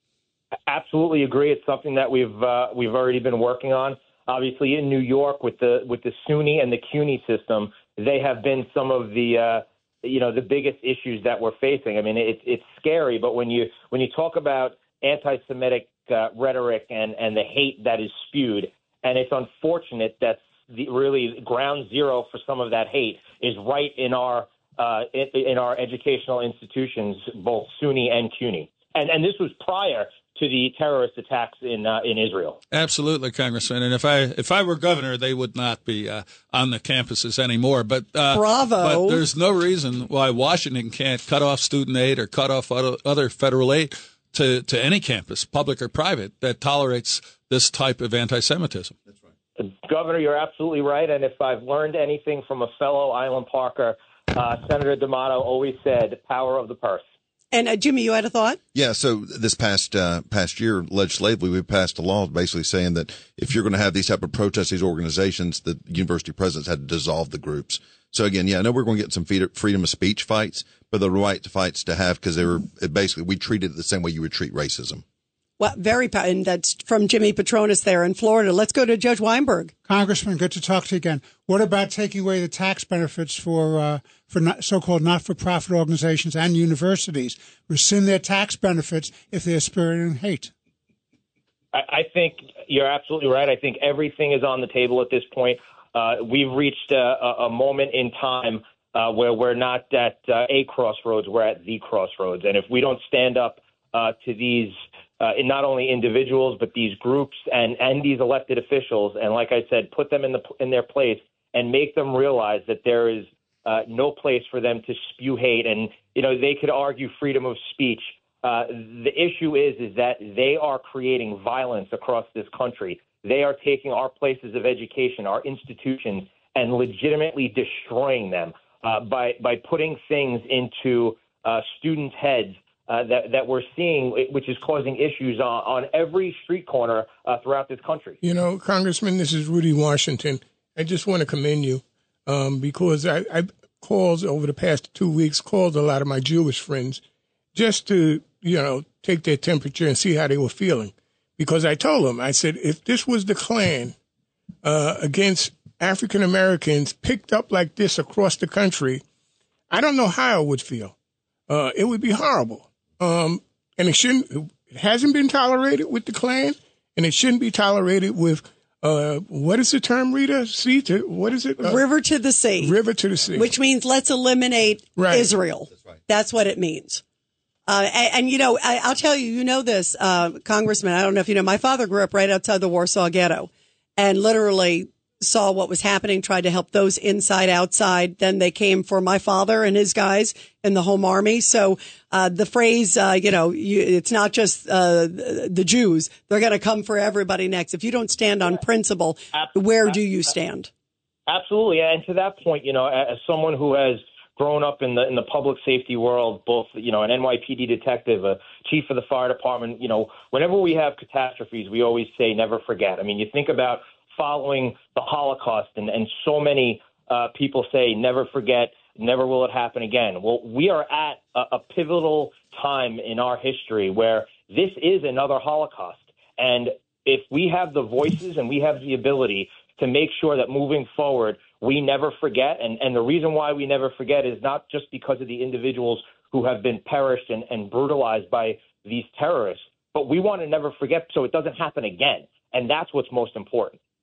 Absolutely agree. It's something that we've uh, we've already been working on obviously in New York with the with the SUNY and the CUNY system, they have been some of the uh, you know the biggest issues that we're facing. I mean, it's it's scary, but when you when you talk about anti-Semitic uh, rhetoric and and the hate that is spewed, and it's unfortunate that the really ground zero for some of that hate is right in our uh, in, in our educational institutions, both SUNY and CUNY. And and this was prior to the terrorist attacks in uh, in Israel. Absolutely, Congressman. And if I if I were governor, they would not be uh, on the campuses anymore. But uh, bravo! But there's no reason why Washington can't cut off student aid or cut off other federal aid to to any campus, public or private, that tolerates this type of anti-Semitism. That's right. Governor, you're absolutely right. And if I've learned anything from a fellow Island Parker, uh, Senator D'Amato always said, "Power of the purse." And uh, Jimmy, you had a thought? Yeah. So this past uh, past year, legislatively, we passed a law basically saying that if you're going to have these type of protests, these organizations, the university presidents had to dissolve the groups. So again, yeah, I know we're going to get some freedom of speech fights, but the right fights to have because they were basically we treated it the same way you would treat racism. Well, very, and that's from Jimmy Patronis there in Florida. Let's go to Judge Weinberg. Congressman, good to talk to you again. What about taking away the tax benefits for uh, for not, so-called not-for-profit organizations and universities? Rescind their tax benefits if they're spreading hate. I, I think you're absolutely right. I think everything is on the table at this point. Uh, we've reached a, a, moment in time uh, where we're not at uh, a crossroads; we're at the crossroads. And if we don't stand up uh, to these uh, in not only individuals but these groups and and these elected officials. And like I said, put them in the in their place and make them realize that there is uh, no place for them to spew hate. And you know they could argue freedom of speech. Uh, the issue is is that they are creating violence across this country. They are taking our places of education, our institutions, and legitimately destroying them uh, by by putting things into uh, students' heads uh, that that we're seeing, which is causing issues on, on every street corner uh, throughout this country. You know, Congressman, this is Rudy Washington. I just want to commend you um, because I, I called over the past two weeks, called a lot of my Jewish friends just to you know take their temperature and see how they were feeling. Because I told them, I said, if this was the Klan uh, against African Americans picked up like this across the country, I don't know how I would feel. Uh, it would be horrible. Um, and it shouldn't. It hasn't been tolerated with the Klan, and it shouldn't be tolerated with. Uh, what is the term, Rita? Sea to what is it? Uh, river to the sea. River to the sea. Which means let's eliminate Right. Israel. That's right. That's what it means. Uh, and, and, you know, I, I'll tell you, you know this, uh, Congressman. I don't know if you know. My father grew up right outside the Warsaw Ghetto, and literally saw what was happening. Tried to help those inside, outside. Then they came for my father and his guys in the home army. So uh, the phrase, uh, you know, you, it's not just uh, the Jews. They're going to come for everybody next. If you don't stand on principle, where do you stand? Absolutely, and to that point, you know, as someone who has grown up in the in the public safety world, both you know an NYPD detective, a chief of the fire department, you know, whenever we have catastrophes, we always say never forget. I mean, you think about following the Holocaust, and and so many uh, people say never forget, never will it happen again. Well, we are at a, a pivotal time in our history where this is another Holocaust, and if we have the voices and we have the ability to make sure that moving forward we never forget and, and the reason why we never forget is not just because of the individuals who have been perished and, and brutalized by these terrorists but we want to never forget so it doesn't happen again. And that's what's most important